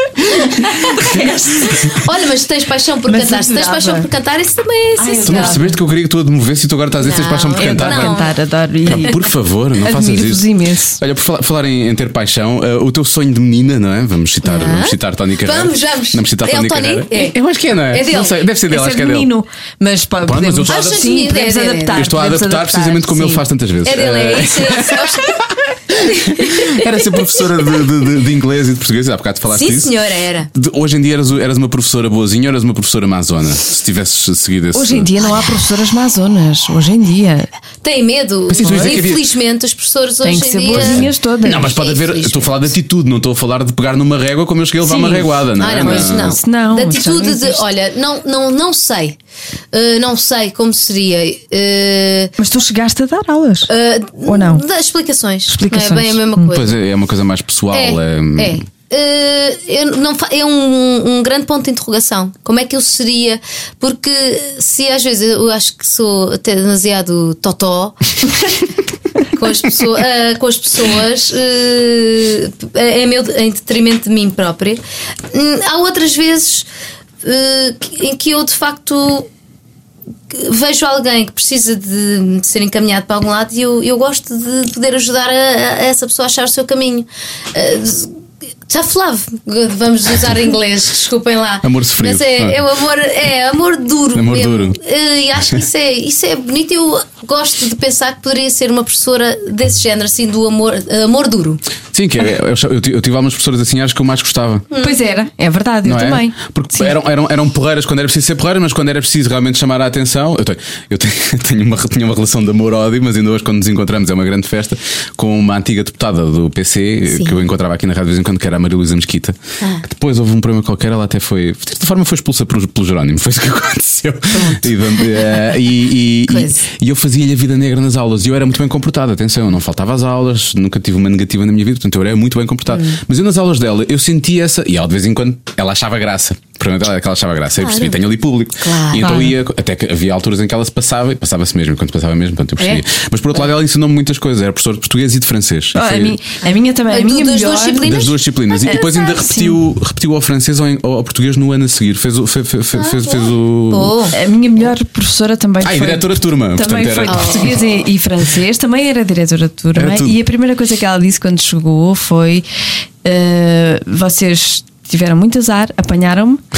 Olha, mas tens paixão por Mas cantar. Se tens adorava. paixão por cantar, isso também é Ai, isso. Tu não percebeste que eu queria que tu a demovesse e tu agora estás a dizer que tens paixão por Não, eu cantar? não. pá. É Cantar, adoro. E Pá, Por favor, não faças Admiro-vos isso. imenso. Olha, por falar, falar em, em ter paixão, eh, o teu sonho de menina, não é? Vamos citar, Ah. vamos citar Tony Carreira. Vamos, vamos. Vamos citar É o Tony Tony? Carreira. É. Eu acho que é, não é? É dele. Não sei, deve ser dele, Esse acho que é é de dele. menino, mas pá, Pronto, mas eu podemos, estou a adaptar. sim, Achas que podemos é dele? adaptar. Eu estou a podemos adaptar, precisamente como sim. ele faz tantas vezes. É dele, é isso, é isso. Eu acho que- Eh, Era ser professora de, de- de- de inglês e de português, há bocado falaste Sim, disso. senhora, era. De- hoje em dia eras, eras uma professora boazinha ou eras uma professora amazona? Se tivesses seguido esse. Hoje em dia não há professoras mazonas. Hoje em dia. Tem medo. Mas isso não é que havia- Infelizmente, os professores Têm hoje que em ser dia. boazinhas todas. Não, mas pode haver. Infelizmente. Estou a falar de atitude, não estou a falar de pegar numa régua como eu cheguei a levar Sim. uma reguada, não é? Ah, não, isso não. Isso não, da isso já não atitude de, existe. olha, não, não, não sei. Uh, não sei como seria. uh, Mas tu chegaste a dar aulas. uh, Ou não? Das explicações. Explicações. Hum, Não é bem a mesma coisa. Pois é, é uma coisa mais pessoal. é, é- é. eh, eu não fa- é um, um grande ponto de interrogação. Como é que eu seria? Porque se às vezes eu acho que sou até demasiado totó. Com as, pessoa- ah, com as pessoas eh, é meu, em detrimento de mim própria. Hum, Há outras vezes eh, que- em que eu de facto vejo alguém que precisa de ser encaminhado para algum lado e eu, eu gosto de poder ajudar a, a essa pessoa a achar o seu caminho. Ah, Já falava, vamos usar em inglês, desculpem lá. Amor sofrido, Mas é, não é? é o amor, é amor duro. Amor mesmo. duro. Eh, E acho que isso é, isso é bonito. Eu gosto de pensar que poderia ser uma professora desse género, assim, do amor, amor duro. Sim, que eu, eu- eu ti- eu tive algumas professoras assim, acho que eu mais gostava. Pois era, é verdade, Não eu é? também. Porque Sim. eram, eram, eram porreiras quando era preciso ser porreiras, mas quando era preciso realmente chamar a atenção. Eu, tenho, eu tenho, tenho uma, tinha uma relação de amor-ódio, mas ainda hoje, quando nos encontramos, é uma grande festa, com uma antiga deputada do PC, Sim. que eu encontrava aqui na rádio de vez em quando, que era a Maria Luísa Mesquita. Ah. Que depois houve um problema qualquer, ela até foi. De certa forma, foi expulsa por- pelo, Jerónimo, foi isso que aconteceu. E, eh, e- e- Coisa. e eu fazia-lhe a vida negra nas aulas e eu era muito bem comportado, atenção, eu não faltava às aulas, nunca tive uma negativa na minha vida, portanto eu era muito bem comportado. Mas eu nas aulas dela, eu sentia essa. E ela de vez em quando, ela achava graça. O problema dela era que ela achava graça. Eu Claro. percebi, tenho ali público. Claro. E então Claro. ia, até que havia alturas em que ela se passava e passava-se mesmo, quando passava mesmo, portanto eu percebia. É? Mas por outro lado, ela ensinou-me muitas coisas, era professor de português e de francês. E Oh, foi- a, minha, a minha também. A Do- minha das melhor, duas disciplinas? das duas disciplinas. E Ah, depois ainda sim. repetiu, repetiu ao francês ou, em- ou ao português no ano a seguir. Fez, o- fe- fe- fe- fez, fez o. Bom. A minha melhor professora também Ah, foi. e diretora de turma. Também portanto, era- foi de português e, e francês, também era diretora de turma. Era tudo. E a primeira coisa que ela disse quando chegou foi: eh, vocês tiveram muito azar, apanharam-me.